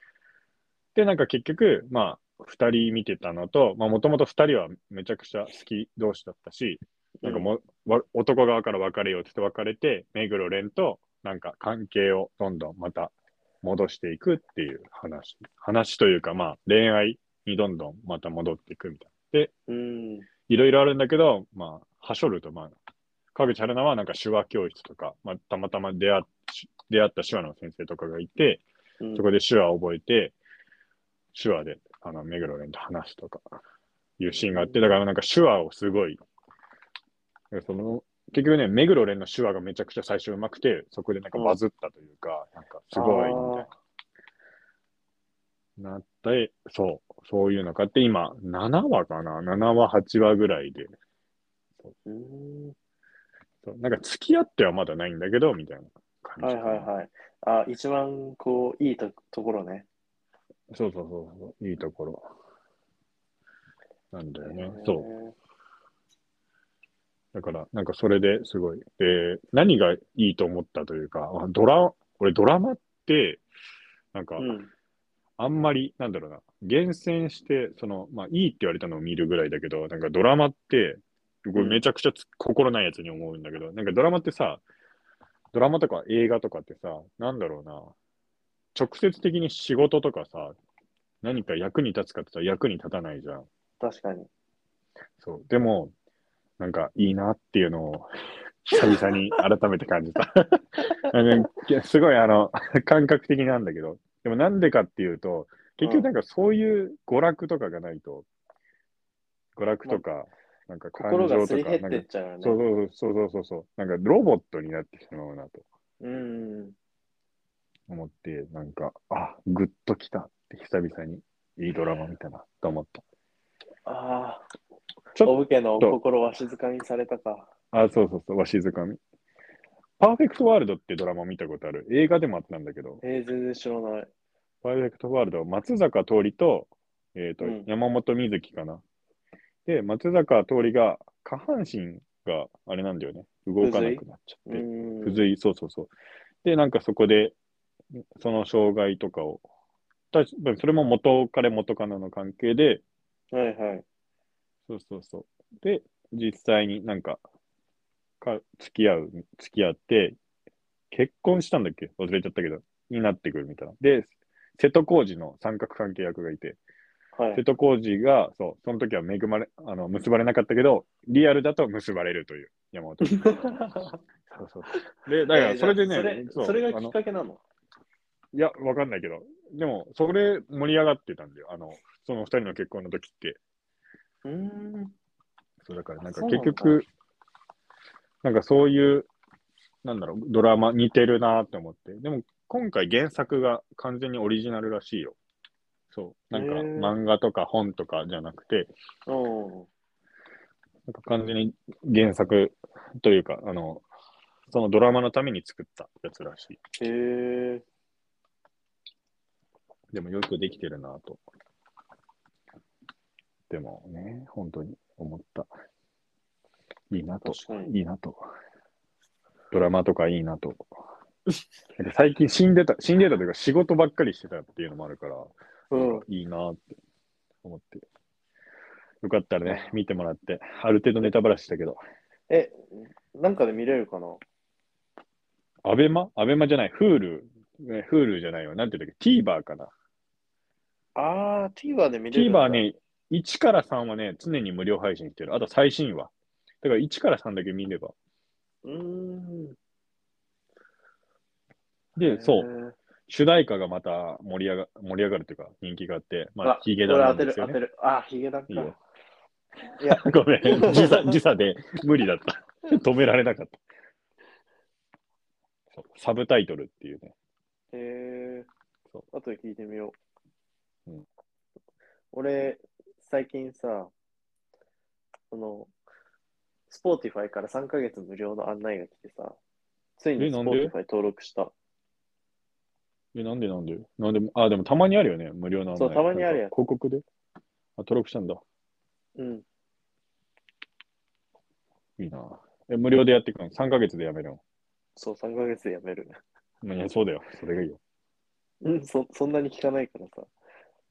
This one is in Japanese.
で、なんか結局、まあ、二人見てたのと、まあ、もともと二人はめちゃくちゃ好き同士だったし、なんかもう、わ男側から別れようって言って別れて、目黒蓮となんか関係をどんどんまた戻していくっていう話。話というかまあ恋愛にどんどんまた戻っていくみたいな。うん。いろいろあるんだけど、まあ、はしょるとまあ、川口春奈はなんか手話教室とか、まあ、たまたま出会っ出会った手話の先生とかがいて、うんそこで手話を覚えて、手話で、あの、目黒蓮と話すとか、いうシーンがあって、だからなんか手話をすごい、その、結局ね、目黒蓮の手話がめちゃくちゃ最初うまくて、そこでなんかバズったというか、なんかすごい、みたいな。なって、そう、そういうのがあって、今、7話かな ?7 話、8話ぐらいで、うんそうなんか付き合ってはまだないんだけど、みたいな感はじいかな。はいはい。あ一番こう、いいとところね。そうそうそうそう、いいところ。なんだよね。そう。そだから、なんかそれですごい。で、何がいいと思ったというか、あドラ、俺ドラマって、なんかう、ん。あんまり、なんだろうな、厳選して、その、まあ、いいって言われたのを見るぐらいだけど、なんかドラマって、これめちゃくちゃつ心ないやつに思うんだけど、なんかドラマってさ、ドラマとか映画とかってさ、なんだろうな、直接的に仕事とかさ、何か役に立つかって言ったら役に立たないじゃん。確かに。そう。でも、なんかいいなっていうのを 久々に改めて感じた。 あのいやすごいあの、感覚的なんだけど。でもなんでかっていうと、結局なんかそういう娯楽とかがないと、娯楽とか、なんか感心が情すとりか、減なっんてっかちゃうよね。そうそうそうそうそうそう、なんかロボットになってしまうなとうん。思って、なんか、あ、グッときたって久々にいいドラマ見たなと思った。ああ。ちょっとお武家の心は静かにされたか。あ、そうそうそう、わしづかみ。パーフェクトワールドってドラマ見たことある。映画でもあったんだけど、えー、全然知らない。パーフェクトワールドは松坂桃李と、えっ、と、うん山本瑞希かな。で、松坂桃李が、下半身があれなんだよね。動かなくなっちゃって。うん。不随、そうそうそう。で、なんかそこで、その障害とかをたしそれも元彼元カノの関係で、はいはい。そうそうそう。で、実際になんか、か付き合う、付き合って、結婚したんだっけ忘れちゃったけど、になってくるみたいな。で、瀬戸康史の三角関係役がいて、はい瀬。戸康史が、そう、その時は恵まれ、あの、結ばれなかったけど、リアルだと結ばれるという、山 本。そうそう。で、だから、それでね、えーじゃあそれ、うそれがあきのっかけなの。いや、わかんないけど、でも、それ盛り上がってたんだよ、あの、その二人の結婚の時って。うーん。そうだから、なんかそうなん結だ局、なんかそういう、なんだろう、ドラマ似てるなって思って。でも、今回原作が完全にオリジナルらしいよ。そう。なんかへー漫画とか本とかじゃなくて、うん。なんか完全に原作というか、あの、そのドラマのために作ったやつらしい。へえ。でもよくできてるなと。でもね、本当に思った。いいなと。確かに。いいなと。ドラマとかいいなと。なんか最近死んでた、死んでたというか仕事ばっかりしてたっていうのもあるから、うん。いいなって思って。よかったらね、見てもらって。ある程度ネタバラシしたけど。え、なんかで見れるかなアベマアベマじゃない。フール。ね、フールじゃないわ。なんていうんだっけ ?TVer かな。あー、TVer で見れるんだ。 TVer ね、1から3はね、常に無料配信してる。あと最新話。だから1から3だけ見れば。うーん。で、そう、う。主題歌がまた盛り上が盛り上がるというか、人気があって、まああ、、ヒゲダン俺な当んてでるす当よてね。る。あ、ヒゲダンか。いいよいや、ごめん、時差時差で無理だ った。止められなかった。そうサブタイトルっていうね。へえそ後で聞いてみよう。うん俺、最近さ、その、スポーティファイから3ヶ月無料の案内が来てさ、ついにえスなポんーでティファイ登録した。え、なんでなんでなんであ、でもたまにあるよね、無料の案内。そうたまにあるやなつんか広告で。あ、登録したんだ。うん。いいな。え、無料でやっていくの ?3 ヶ月でやめるそう、3ヶ月でやめる。 の。いや、そうだよ。それがいいよ。うん、そそんなに聞かないからさ。